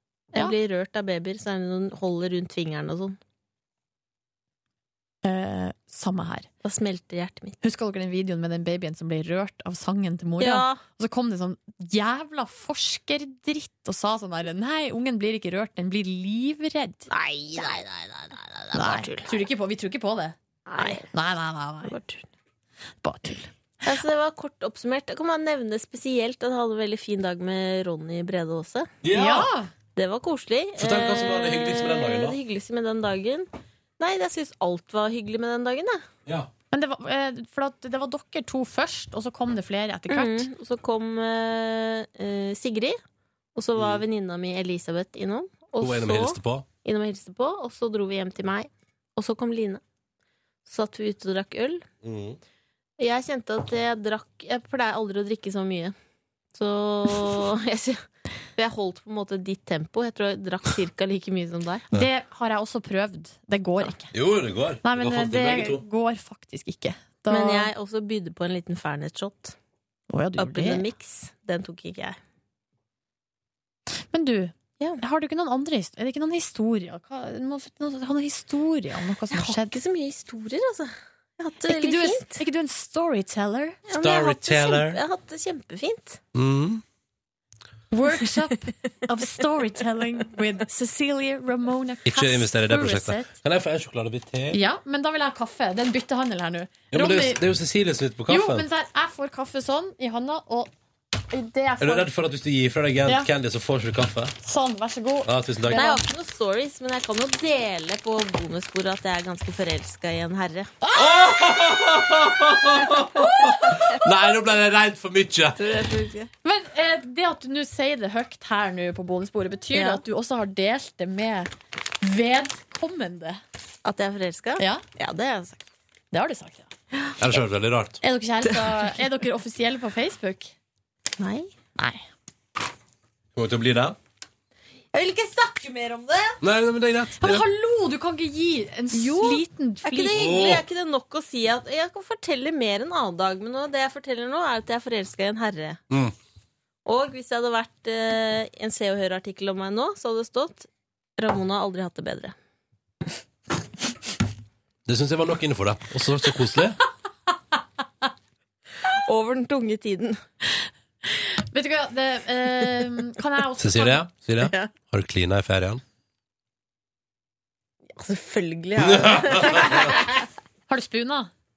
Jeg Ja. blir rørt av babyer, så er det noen holder rundt fingeren og sånn. Eh, samme her. Da smelter hjertet mitt. Husker dere den videoen med den babyen som ble rørt av sangen til mora? Og så kom det sånn jævla forskerdritt og sa sånn der Nei, ungen blir ikke rørt, den blir livredd. Nei, nei, nei, nei, nei, nei, det er Nei, bare tull. tror ikke på, vi tror ikke på det. Nei, Nei, nei, nei. det er nei. bare tull. Bare tull. Altså, det var kort oppsummert. Da kan man nevne spesielt at jeg hadde en veldig fin dag med Ronny Brede Aase. Det var koselig. Fortell hva som var det Eh, hyggeligste med den dagen, da. Det hyggeligste med den dagen? Nei, jeg syns alt var hyggelig med den dagen. Jeg. Ja. Men det var, eh, for at det var dere to først, og så kom det flere etter hvert. Mm. Og så kom eh, eh, Sigrid, og så var Mm. venninna mi Elisabeth innom. Og Hun var så innom og hilste på. innom og hilste på, og så dro vi hjem til meg. Og så kom Line. Så satt vi ute og drakk øl. Mm. Jeg kjente at jeg drakk eh, Jeg pleier aldri å drikke så mye. Så jeg, sy- for jeg holdt på en måte ditt tempo. Jeg tror jeg drakk ca. like mye som deg. Det har jeg også prøvd. Det går ikke. Jo, det går. Nei, det går men eh, fint til begge det to. går faktisk ikke. Da- Men jeg også bydde på en liten Fernet-shot Å, ja, du gjorde oppi det. en miks. Den tok ikke jeg. Men du, Ja. har du ikke noen andre historier? Er det ikke noen historier? Hva, noen, noen historier om noe som Jeg har har skjedd? ikke så mye historier, altså. Jeg har hatt det Er ikke, veldig du en, fint. er ikke du en storyteller? Ja, men jeg har hatt det kjempe- Storyteller. Jeg har hatt det kjempefint. Mm. Workshop of storytelling with Cecilie Ramona Cass Ikke investere i det Furuseth. prosjektet. Kan jeg få en sjokoladebit til? Ja, men da vil jeg ha kaffe. Det er en byttehandel her nå. Ja, men det, Ronny- er jo, det er jo Cecilie som sitter på jo, men kaffen. så her, jeg får kaffe sånn i handa, og det jeg Er du får redd for at hvis du gir fra deg Gent Ja. Candy, så får du ikke kaffe? sånn, vær så god. Ja, tusen takk. Nei, jeg har ikke noen stories, men jeg kan jo dele på bonusbordet at jeg er ganske forelska i en herre. Nei, nå ble det reint for mye. Men eh, det at du nå sier det høyt her nå på bonusbordet, betyr det Ja. at du også har delt det med vedkommende? At jeg er forelska? Ja, ja, det har jeg sagt. det har du sagt, ja. Ellers er det veldig rart. Er dere, kjærester- er dere offisielle på Facebook? Nei. Nei. Kommer til å bli det? Jeg vil ikke snakke mer om det! Nei, nei, men det er greit. Det Men er greit. hallo, du kan ikke gi en s- Jo, liten Er ikke flik. det hyggelig? Er ikke det nok å si at Jeg kan fortelle mer en annen dag, men nå, det jeg forteller nå, er at jeg er forelska i en herre. Mm. Og hvis det hadde vært eh, en Se og Hør-artikkel om meg nå, så hadde det stått Ramona har aldri hatt det bedre. Det syns jeg var nok innenfor det. Og så så koselig. Over den tunge tiden. Vet du hva, det, eh, kan jeg også Cecilie, Cecilie, Ja. har du klina i ferien? Selvfølgelig. Ja. Har du spuna?